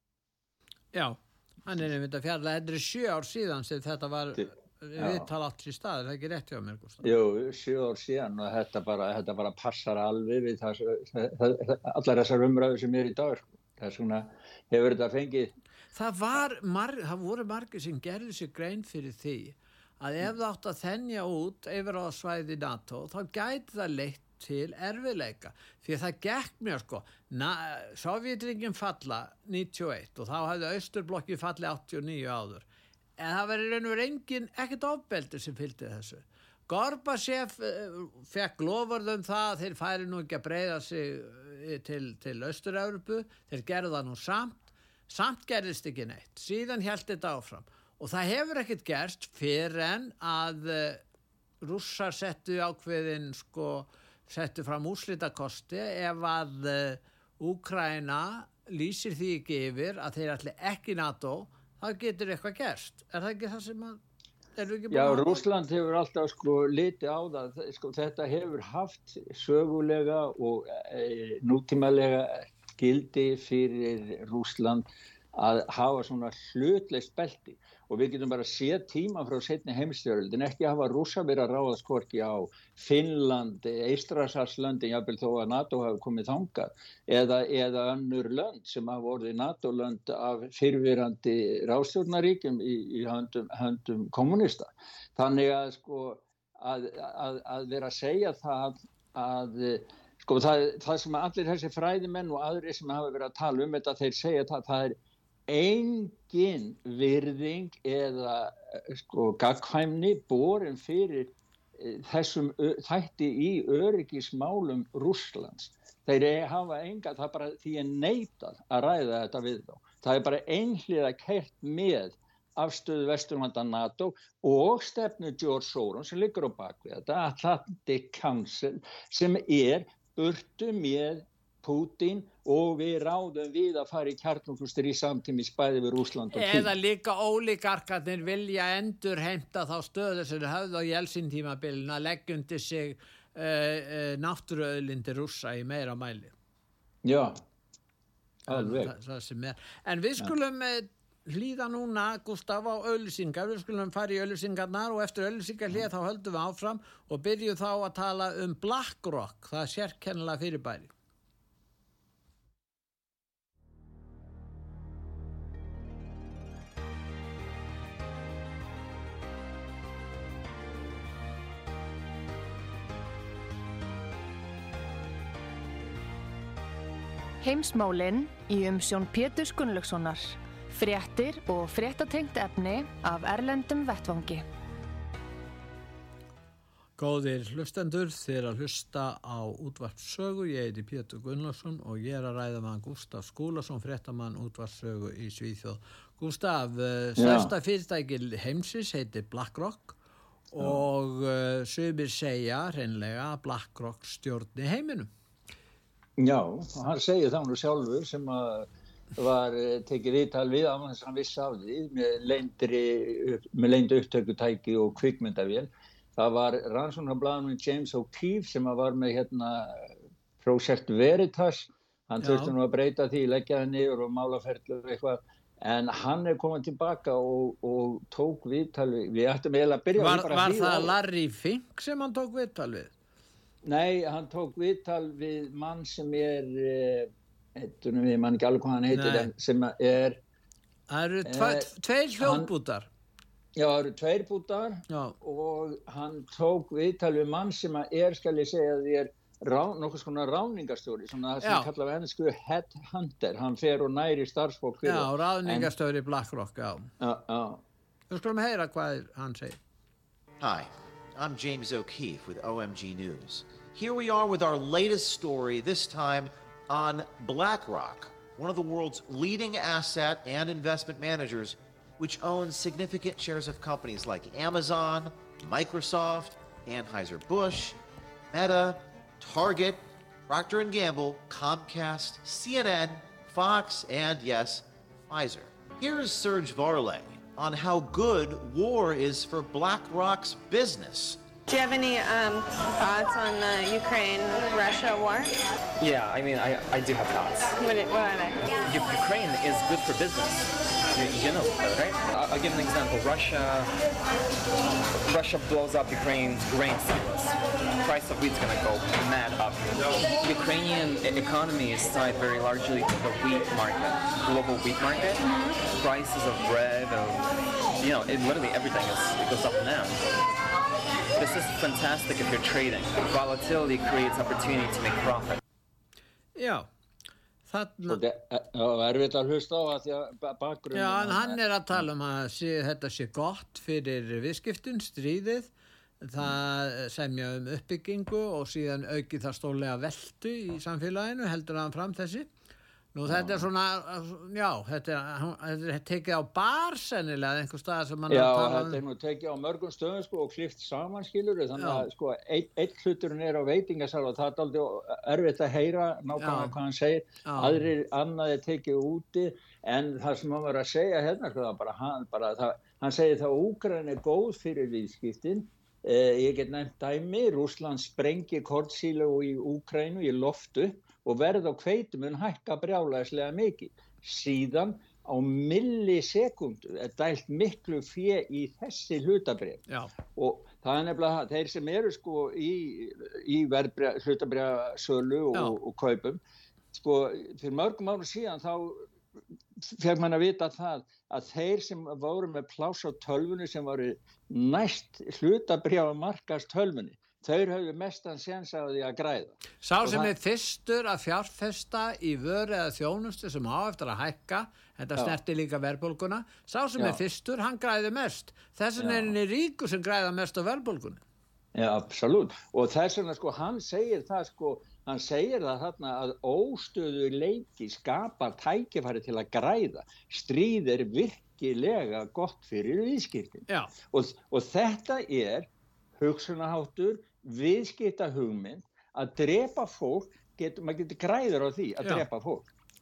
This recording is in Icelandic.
Já, hann er einmitt að fjalla, þetta er sjö ár síðan sem þetta var viðtal átt í stað, er það ekki rétt hjá mér, Gustaf? Jú, sjö ár síðan og þetta bara, þetta bara passar alveg við það, það, allar þessar umræður sem er í dag. Það er svona, hefur þetta fengið, Það, var, mar, það voru margir sem gerðu sér grein fyrir því að ef það átt að þennja út yfir á svæði NATO þá gæti það leitt til erfiðleika því að það gekk mér sko Sovjetringin falla 91 og þá hafði Austurblokki falli 89 áður en það verið raun og verið engin ekkert ofbeldi sem fylgdi þessu. Gorbachev uh, fekk lofurðum það að þeir færi nú ekki að breyða sig uh, til, til Austur-Európu þeir gerðu það nú samt. Samt gerðist ekki neitt. Síðan held þetta áfram. Og það hefur ekkert gerst fyrir en að uh, rússar settu ákveðin sko, settu fram úrslitakosti ef að Úkraina lýsir því ekki yfir að þeir ætli ekki NATO þá getur eitthvað gerst. Er það ekki það sem að já, Rúsland hefur alltaf sko litið á það, sko, þetta hefur haft sögulega og e, nútímalega gildi fyrir Rúsland að hafa svona hlutleist belti og við getum bara séð tíma frá setni heimstjöröldin ekki hafa rúsa verið að ráða skorki á Finnland, Eistrasalslöndin, jáfnvel þó að NATO hafi komið þangað eða, eða önnur lönd sem hafa orðið NATO-lönd af fyrirverandi rástjórnaríkjum í, í höndum, höndum kommunista. Þannig að sko að, að, að vera að segja það að sko það, það sem allir þessi fræðimenn og aðri sem hafa verið að tala um þetta þeir segja það, það er engin virðing eða eh, sko gagkvæmni borin fyrir eh, þessum þætti í öryggismálum Rússlands. Þeir e- hafa enga, það er bara því er neitað að ræða þetta við þá. Það er bara einhliða kert með afstöðu Vesturlanda NATO og stefnu George Soros sem liggur á bakvið þetta Atlantic Council sem er burtu með Putin og við ráðum við að fara í kjarnungustur í samtímis bæði við Rúsland og Eða Kína. líka ólíkarkarnir vilja endur heimta þá stöðu sem höfðu á Jelsin tímabilin að leggja undir sig uh, uh, náttúruauðlindir rússa í meira mæli. Já, alveg. Það, það sem er. En við skulum uh, hlýða núna, Gustaf, á auðlýsingar. Við skulum fara í auðlýsingarnar og eftir auðlýsingar hlýða þá höldum við áfram og byrjum þá að tala um BlackRock, það er sérkennilega fyrirbæri. Heimsmálinn í umsjón Pétur Gunnlaugssonar. Fréttir og fréttatengt efni af Erlendum Vettvangi. Góðir hlustendur, þeir að hlusta á útvarpssögu, ég heiti Pétur Gunnlaugsson og ég er að ræða með Gustaf Skúlason, fréttamann útvarpssögu í Svíþjóð. Gustaf, uh, stærsta fyrirtæki heimsins heitir BlackRock og uh, sögumir segja hreinlega að BlackRock stjórni heiminum. Já, hann segir það nú sjálfur sem að var eh, tekið viðtal við af að hann vissi af því með leyndri, með leyndu upptökutæki og kvikmyndavél. Það var rannsóknarblaðanum James O'Keefe sem að var með hérna Project Veritas. Hann Já. þurfti nú að breyta því, leggja það niður og málaferðlu eitthvað. En hann er komin tilbaka og, og tók viðtal við. Við ættum eiginlega að byrja Var, var það Larry Fink sem hann tók viðtal við? Nei, hann tók viðtal við mann sem er, eh, heitunum við, mann ekki alveg hvað hann heitir, en sem er, Það eru tve, Eh, tveir hljóðbútar. já, það eru tveir bútar Já, og hann tók viðtal við mann sem að er, skal ég segja, því er rá, nokkuð svona ráningarstjóri, svona það sem Já. ég kalla við ennsku headhunter, hann fer og næri starfsfólk fyrir. já ráðningastöður í BlackRock, já. Já, já. Við skulum heyra hvað hann segir. Hi, I'm James O'Keefe with OMG News. Here we are with our latest story, this time on BlackRock, one of the world's leading asset and investment managers which owns significant shares of companies like Amazon, Microsoft, Anheuser-Busch, Meta, Target, Procter & Gamble, Comcast, CNN, Fox, and yes, Pfizer. Here's Serge Varley on how good war is for BlackRock's business. Do you have any um, thoughts on the Ukraine-Russia war? Yeah, I mean, I, I do have thoughts. What, what are they? Ukraine is good for business. You, you know right? I'll, I'll give an example. Russia, Russia blows up Ukraine's grain silos. Price of wheat's gonna go mad up. Ukrainian e- economy is tied very largely to the wheat market, global wheat market. Mm-hmm. Prices of bread, of you know, it, literally everything is it goes up and down. This is fantastic if you're trading. Volatility creates opportunity to make profit. Já, þarna... Þetta er erfitt að hlusta á að því að bakgrunn Já, en hann er að tala um að sé, þetta sé gott fyrir viðskiptun, stríðið, það semja um uppbyggingu og síðan auki það stólega veldu í samfélaginu, heldur hann fram þessi. Nú þetta er svona, já, þetta er, þetta er tekið á bar sennilega, einhver stað sem hann Já, að tala þetta er um. nú tekið á mörgum stöðum sko og klift saman skilur þannig Já. að sko einn ein hluturinn er á veitingasal og það er aldrei erfitt að heyra nákvæmlega Já. hvað hann segir Já. aðrir annað er tekið úti en það sem hann var að segja hérna sko, það bara, hann, bara það, hann segir það að Úgræn er góð fyrir viðskiptin ég get nefnt dæmi. Rússland sprengi kortsílu í Úgrænu í loftu og verð á kveitum mun hækka brjálæslega mikið. Síðan á millisekundu er dælt miklu fjö í þessi hlutabrif Já, og það er nefnilega það, þeir sem eru sko í, í hlutabrifsölu Já. og, og kaupum. Sko fyrir mörgum árum síðan þá fekk mann að vita það að þeir sem voru með pláss á tölvunni sem voru næst hlutabrifa markast tölvunni þeir höfðu mestan séns á því að græða sá sem er fyrstur að fjárfesta í vöru eða þjónustu sem á eftir að hækka, þetta Já. snerti líka verðbólguna, sá sem Já. er fyrstur, hann græði mest. Þessin Já. er henni ríku sem græða mest á verðbólgunni. Já, absolutt. Og þess vegna sko, hann segir það sko, hann segir það þarna að óstöðu leiki skapar tækifæri til að græða. Stríð er virkilega gott fyrir viðskiptin. Og, og þetta er hugsunaháttur, viðskipta hugmynd, að drepa fólk, getur, maður getur græður á því að Já. drepa fólk.